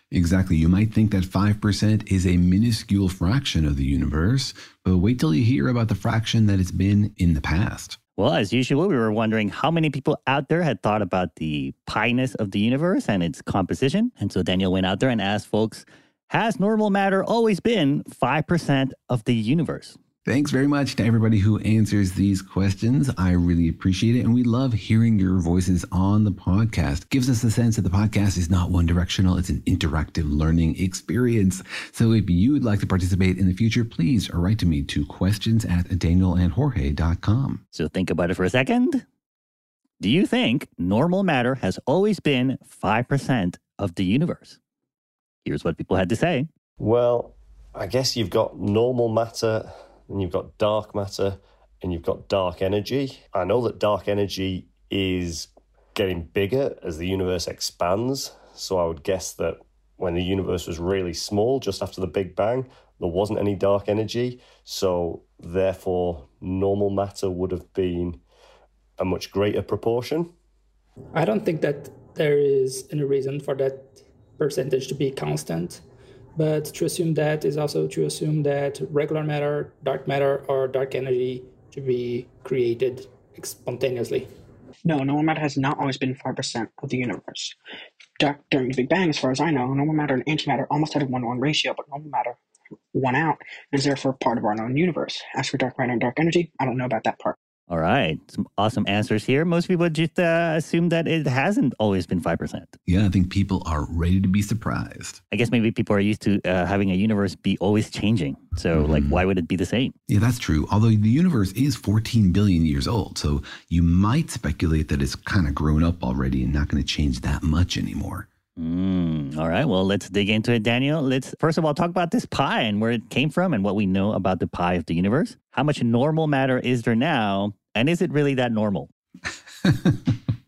Exactly. You might think that 5% is a minuscule fraction of the universe, but wait till you hear about the fraction that it's been in the past. Well, as usual, we were wondering how many people out there had thought about the pi-ness of the universe and its composition. And so Daniel went out there and asked folks, has normal matter always been 5% of the universe? Thanks very much to everybody who answers these questions. I really appreciate it. And we love hearing your voices on the podcast. Gives us a sense that the podcast is not one directional, it's an interactive learning experience. So if you would like to participate in the future, please write to me to questions at danielandjorge.com. So think about it for a second. Do you think normal matter has always been 5% of the universe? Here's what people had to say. Well, I guess you've got normal matter and you've got dark matter, and you've got dark energy. I know that dark energy is getting bigger as the universe expands. So I would guess that when the universe was really small, just after the Big Bang, there wasn't any dark energy. So therefore, normal matter would have been a much greater proportion. I don't think that there is any reason for that percentage to be constant. But to assume that is also to assume that regular matter, dark matter, or dark energy to be created spontaneously. No, normal matter has not always been 5% of the universe. Dark, during the Big Bang, as far as I know, normal matter and antimatter almost had a 1 1 ratio, but normal matter won out and is therefore part of our known universe. As for dark matter and dark energy, I don't know about that part. All right. Some awesome answers here. Most people just uh, assume that it hasn't always been 5%. Yeah, I think people are ready to be surprised. I guess maybe people are used to uh, having a universe be always changing. So, mm-hmm. like, why would it be the same? Yeah, that's true. Although the universe is 14 billion years old. So you might speculate that it's kind of grown up already and not going to change that much anymore. Mm, all right. Well, let's dig into it, Daniel. Let's first of all talk about this pi and where it came from and what we know about the pi of the universe. How much normal matter is there now? And is it really that normal?